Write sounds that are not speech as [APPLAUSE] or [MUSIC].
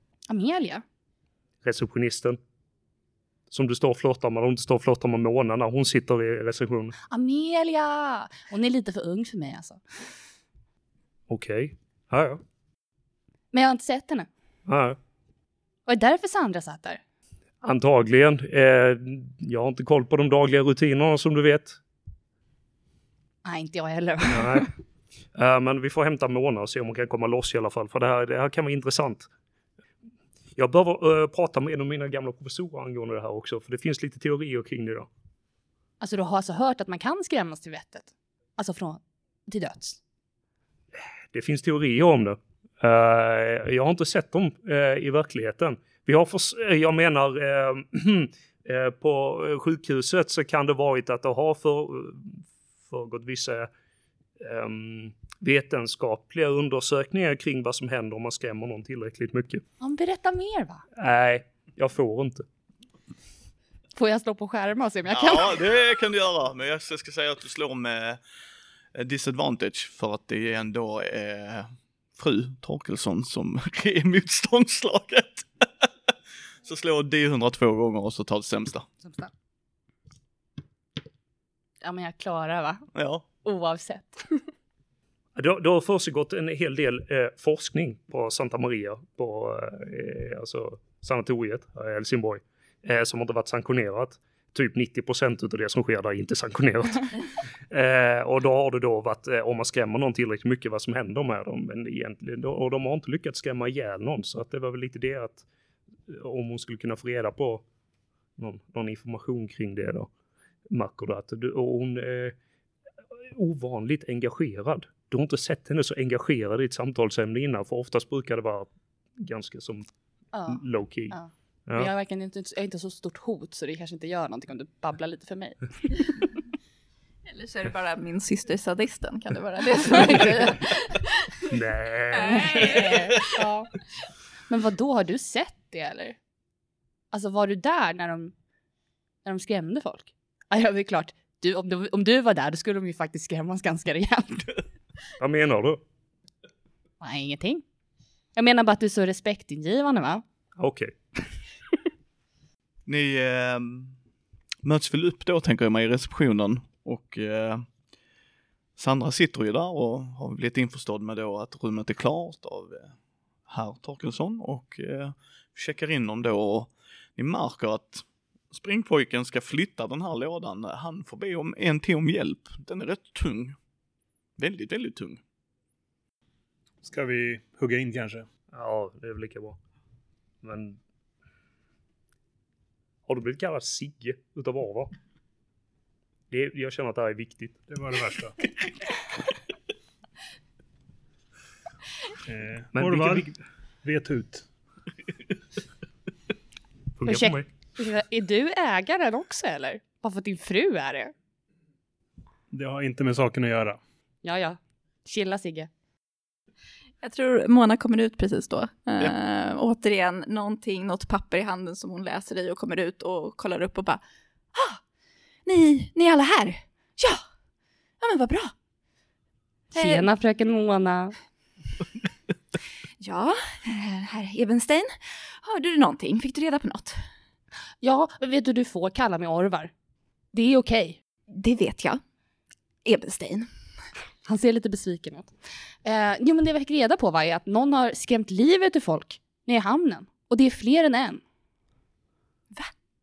Amelia? Receptionisten. Som du står och flörtar med, hon står och flörtar med Mona när hon sitter i receptionen. Amelia! Hon är lite för ung för mig alltså. Okej. Ja, ja. Men jag har inte sett henne. ja. ja. Och det är därför Sandra satt där. Antagligen. Eh, jag har inte koll på de dagliga rutinerna som du vet. Nej, inte jag heller. Nej. [LAUGHS] Eh, men vi får hämta Mona och se om hon kan komma loss i alla fall. För det här, det här kan vara intressant. Jag behöver eh, prata med en av mina gamla professorer angående det här också. För det finns lite teorier kring det då. Alltså du har alltså hört att man kan skrämmas till vettet? Alltså från till döds? Det finns teorier om det. Eh, jag har inte sett dem eh, i verkligheten. Vi har eh, jag menar, eh, [CLEARS THROAT] på sjukhuset så kan det varit att det har för, föregått vissa ehm, vetenskapliga undersökningar kring vad som händer om man skrämmer någon tillräckligt mycket. Men berätta mer va? Nej, jag får inte. Får jag slå på skärmar och se om jag kan? Ja, det kan du göra. Men jag ska säga att du slår med eh, disadvantage för att det är ändå eh, fru Torkelsson som [LAUGHS] är motståndslaget. [LAUGHS] så slå D100 två gånger och så tar det sämsta. Sämsta. Ja, men jag klarar va? Ja. Oavsett. Det, har- försiggått en hel del eh, forskning på Santa Maria, på eh, alltså sanatoriet i Helsingborg, eh, som inte varit sanktionerat. Typ 90 procent av det som sker där är inte sanktionerat. [LAUGHS] eh, och då har det då varit, eh, om man skrämmer någon tillräckligt mycket, vad som händer med dem. Men egentligen, då, och de har inte lyckats skrämma ihjäl någon, så att det var väl lite det att eh, om hon skulle kunna få reda på någon, någon information kring det då, märker du att och hon ovanligt engagerad. Du har inte sett henne så engagerad i ett samtalsämne innan, för oftast brukar det vara ganska som Ja. low key. Ja. Ja. Men jag är verkligen inte, jag är inte så stort hot så det kanske inte gör någonting om du babblar lite för mig. [LAUGHS] Eller så är det bara min syster sadisten, kan det vara det som är [LAUGHS] grejen? Nej. ja. Men vad då har du sett det eller? Alltså var du där när de, när de skrämde folk? Ja, ja, det är klart. Du, om, du, om du var där då skulle de ju faktiskt skrämmas ganska rejält. [LAUGHS] Vad menar du? Nej, ingenting. Jag menar bara att du är så respektingivande va? Okej. Ni eh, möts väl upp då tänker jag mig i receptionen och eh, Sandra sitter ju där och har blivit införstådd med då att rummet är klart av eh, herr Torkelsson och eh, checkar in dem då och ni märker att springpojken ska flytta den här lådan. Han får be om en till om hjälp. Den är rätt tung. Väldigt, väldigt tung. Ska vi hugga in kanske? Ja, det är väl lika bra. Men... Har du blivit kallad Sigge utav Ava? Det, jag känner att det här är viktigt. Det var det värsta. [LAUGHS] eh, Men Orvar, vilken, vilken, vet ut. mig. Är du ägaren också eller? Bara för att din fru är det? Det har inte med saken att göra. Ja, ja. Chilla Sigge. Jag tror Mona kommer ut precis då. Eh, återigen, någonting, något papper i handen som hon läser i och kommer ut och kollar upp och bara ah, ni, ni är alla här? Ja! Ja men vad bra. Eh, Tjena fröken Mona. Ja, eh, herr Ebenstein, hörde du någonting? Fick du reda på något? Ja, vet du, du får kalla mig Orvar. Det är okej. Det vet jag. Ebenstein. Han ser lite besviken ut. Eh, jo, men det vi fick reda på var ju att någon har skrämt livet ur folk nere i hamnen. Och det är fler än en.